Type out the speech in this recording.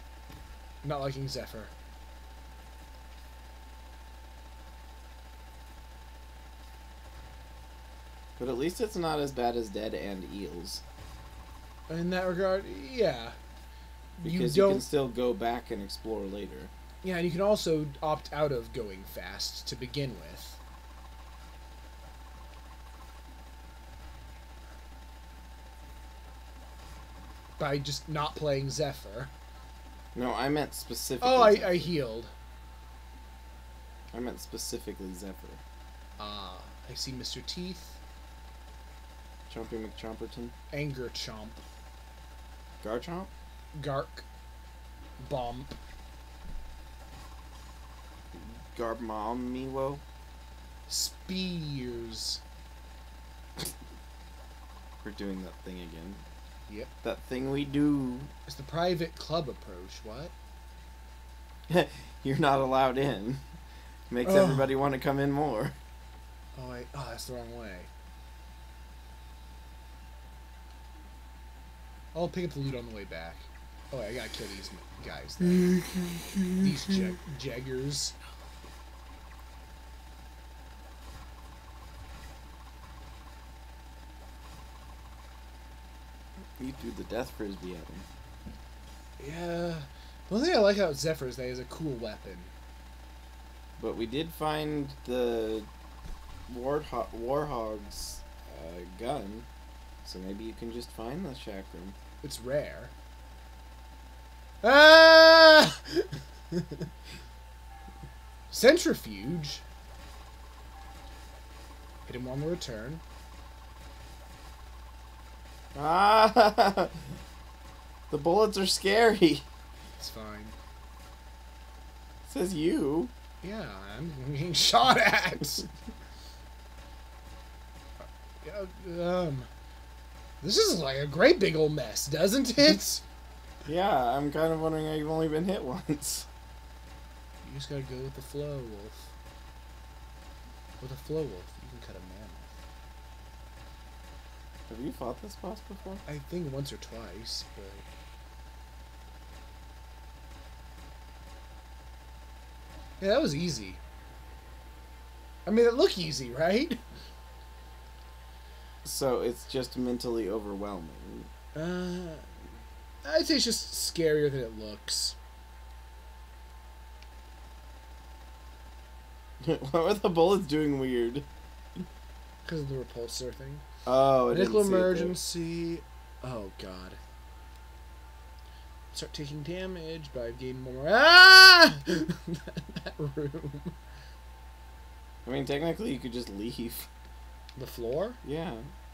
Not liking Zephyr. But at least it's not as bad as Dead and Eels. In that regard, yeah. Because you you, can still go back and explore later. Yeah, and you can also opt out of going fast to begin with. By just not playing Zephyr. No, I meant specifically. Oh, I, I healed. I meant specifically Zephyr. Ah, I see Mr. Teeth. Chompy McChomperton. Anger Chomp. Garchomp? Gark. Bomb. Garbmamiwo? Spears. We're doing that thing again. Yep. That thing we do. It's the private club approach. What? You're not allowed in. Makes Oh. everybody want to come in more. Oh, wait. Oh, that's the wrong way. I'll pick up the loot on the way back. Oh, wait, I gotta kill these guys. These jag- jaggers. You threw the death frisbee at him. Yeah. The only thing I like about Zephyr is that he has a cool weapon. But we did find the Wartho- Warhog's uh, gun. So maybe you can just find the chakram. It's rare. Ah! Centrifuge. Hit him on the return. Ah! the bullets are scary. It's fine. says you. Yeah, I'm being shot at. Um, this is like a great big old mess, doesn't it? Yeah, I'm kind of wondering how you've only been hit once. You just gotta go with the flow, Wolf. With a flow wolf, you can cut a man off. Have you fought this boss before? I think once or twice, but. Yeah, that was easy. I mean, it looked easy, right? So it's just mentally overwhelming. Uh, I'd say it's just scarier than it looks. what were the bullets doing weird? Because of the repulsor thing. Oh, I didn't Medical see it emergency. Oh, God. Start taking damage, but I've gained more. Ah! that room. I mean, technically, you could just leave. The floor? Yeah.